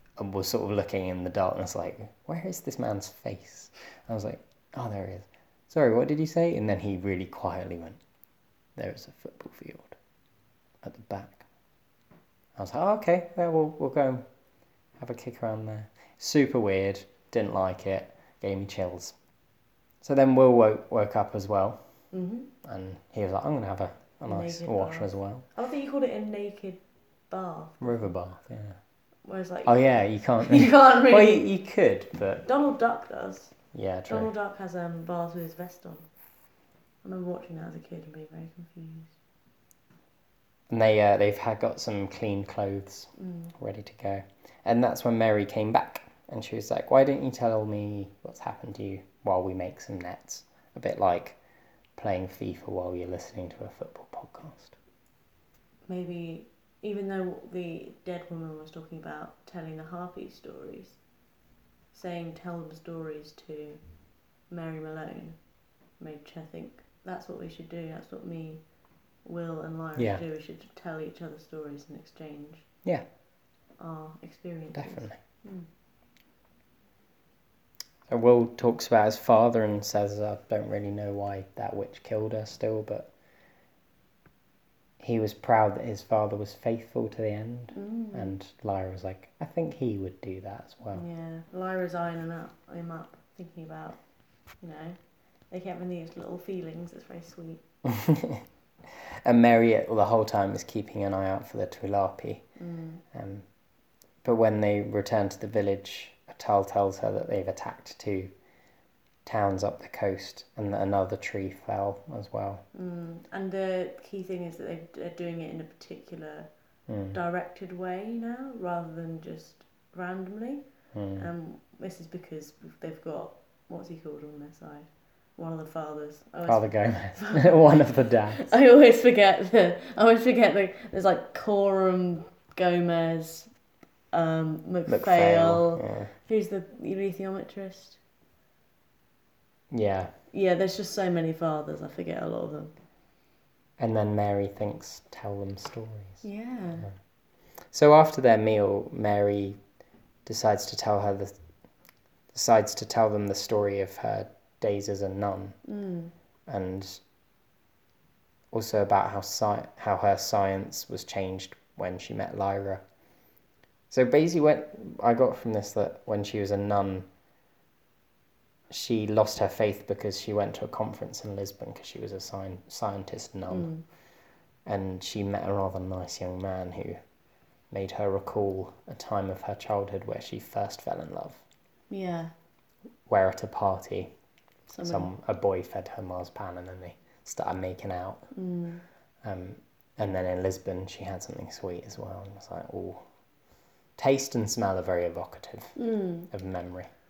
and was sort of looking in the darkness like, Where is this man's face? And I was like, Oh there he is. Sorry, what did you say? And then he really quietly went, There is a football field at the back. I was like, oh, okay, yeah, we'll, we'll go and have a kick around there. Super weird, didn't like it, gave me chills. So then Will woke, woke up as well, hmm and he was like, I'm going to have a, a nice Naked wash bath. as well. I don't think you called it a naked bath, River bath, yeah. whereas like Oh, yeah, you can't. you can't really. well, you, you could, but Donald Duck does. yeah, true. Donald Duck has um baths with his vest on. I remember watching that as a kid and being very confused. And they, uh, they've had, got some clean clothes Mm. ready to go. And that's when Mary came back and she was like, Why didn't you tell me what's happened to you while we make some nets? A bit like playing FIFA while you're listening to a football podcast. maybe even though the dead woman was talking about telling the harpy stories, saying tell them stories to Mary Malone made Che think that's what we should do. That's what me, Will, and Lyra Yeah. should do. We should tell each other stories and exchange. Yeah. Our experiences. Definitely. Mm. And Will talks about his father and says, I don't really know why that witch killed her still, but he was proud that his father was faithful to the end. Mm. And Lyra was like, I think he would do that as well. Yeah, Lyra's ironing up him up, thinking about, you know, they kept having these little feelings. It's very sweet. And Mary, the whole time, is keeping an eye out for the Twilapi. Mm. Um, but when they return to the village, Atal tells her that they've attacked two towns up the coast and that another tree fell as well. Mm. And the key thing is that they- they're doing it in a particular Mm, directed way now, rather than just randomly. mm. Um, this is because they've got what's he called on their side, one of the fathers. I always, Father Gomez, one of the dads. I always forget the. I always forget the. There's like Coram Gomez, um, McPhail. MacPhail, Who's the ethiometrist? Yeah. yeah. Yeah, there's just so many fathers. I forget a lot of them. And then Mary thinks, tell them stories. Yeah. So after their meal, Mary decides to tell her the decides to tell them the story of her days as a nun Mm. and also about how sci- how her science was changed when she met Lyra. So basically, when I got from this that when she was a nun, she lost her faith because she went to a conference in Lisbon because she was a sci- scientist nun Mm. and she met a rather nice young man who made her recall a time of her childhood where she first fell in love, Yeah. where at a party Someone, Mm. some a boy fed her marzipan and then they started making out. Mm. Um, and then in Lisbon, she had something sweet as well. And it's like, oh, taste and smell are very evocative Mm. of memory.